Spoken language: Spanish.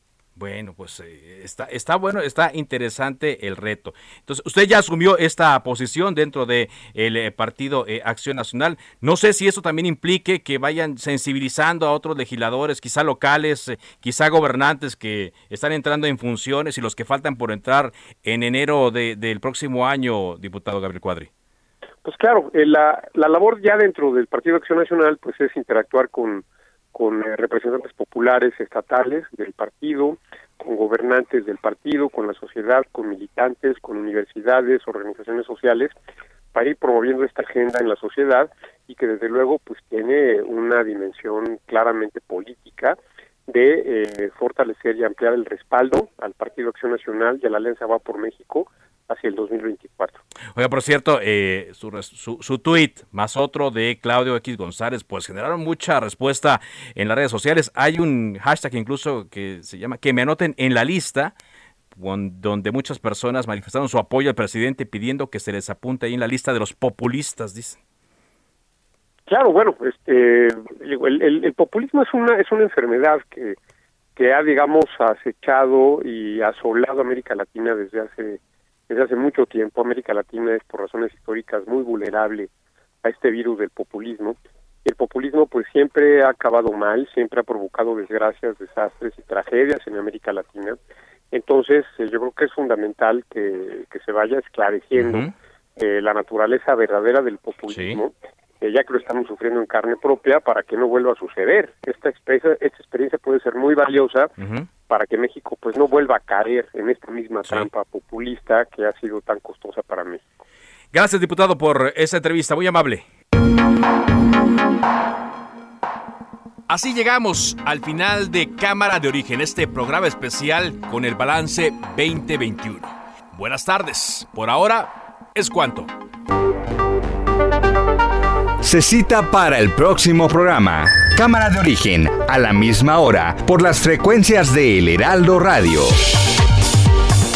Bueno, pues eh, está, está bueno, está interesante el reto. Entonces, usted ya asumió esta posición dentro del de eh, Partido eh, Acción Nacional. No sé si eso también implique que vayan sensibilizando a otros legisladores, quizá locales, quizá gobernantes que están entrando en funciones y los que faltan por entrar en enero del próximo año, diputado Gabriel Cuadri. Pues claro, la, la labor ya dentro del Partido Acción Nacional pues es interactuar con con eh, representantes populares estatales del partido, con gobernantes del partido, con la sociedad, con militantes, con universidades, organizaciones sociales, para ir promoviendo esta agenda en la sociedad y que desde luego pues tiene una dimensión claramente política de eh, fortalecer y ampliar el respaldo al Partido Acción Nacional y a la Alianza Va por México hacia el 2024. Oiga, por cierto, eh, su, su, su tweet más otro de Claudio X González, pues generaron mucha respuesta en las redes sociales. Hay un hashtag incluso que se llama que me anoten en la lista donde muchas personas manifestaron su apoyo al presidente pidiendo que se les apunte ahí en la lista de los populistas, dicen. Claro, bueno, este, el, el, populismo es una es una enfermedad que que ha digamos acechado y asolado a América Latina desde hace desde hace mucho tiempo. América Latina es por razones históricas muy vulnerable a este virus del populismo. El populismo pues siempre ha acabado mal, siempre ha provocado desgracias, desastres y tragedias en América Latina. Entonces eh, yo creo que es fundamental que, que se vaya esclareciendo eh, la naturaleza verdadera del populismo. Eh, ya que lo estamos sufriendo en carne propia, para que no vuelva a suceder. Esta experiencia, esta experiencia puede ser muy valiosa para que México pues no vuelva a caer en esta misma trampa populista que ha sido tan costosa para México. Gracias, diputado, por esta entrevista, muy amable. Así llegamos al final de Cámara de Origen, este programa especial con el balance 2021. Buenas tardes. Por ahora es cuanto se cita para el próximo programa. Cámara de origen, a la misma hora, por las frecuencias de El Heraldo Radio.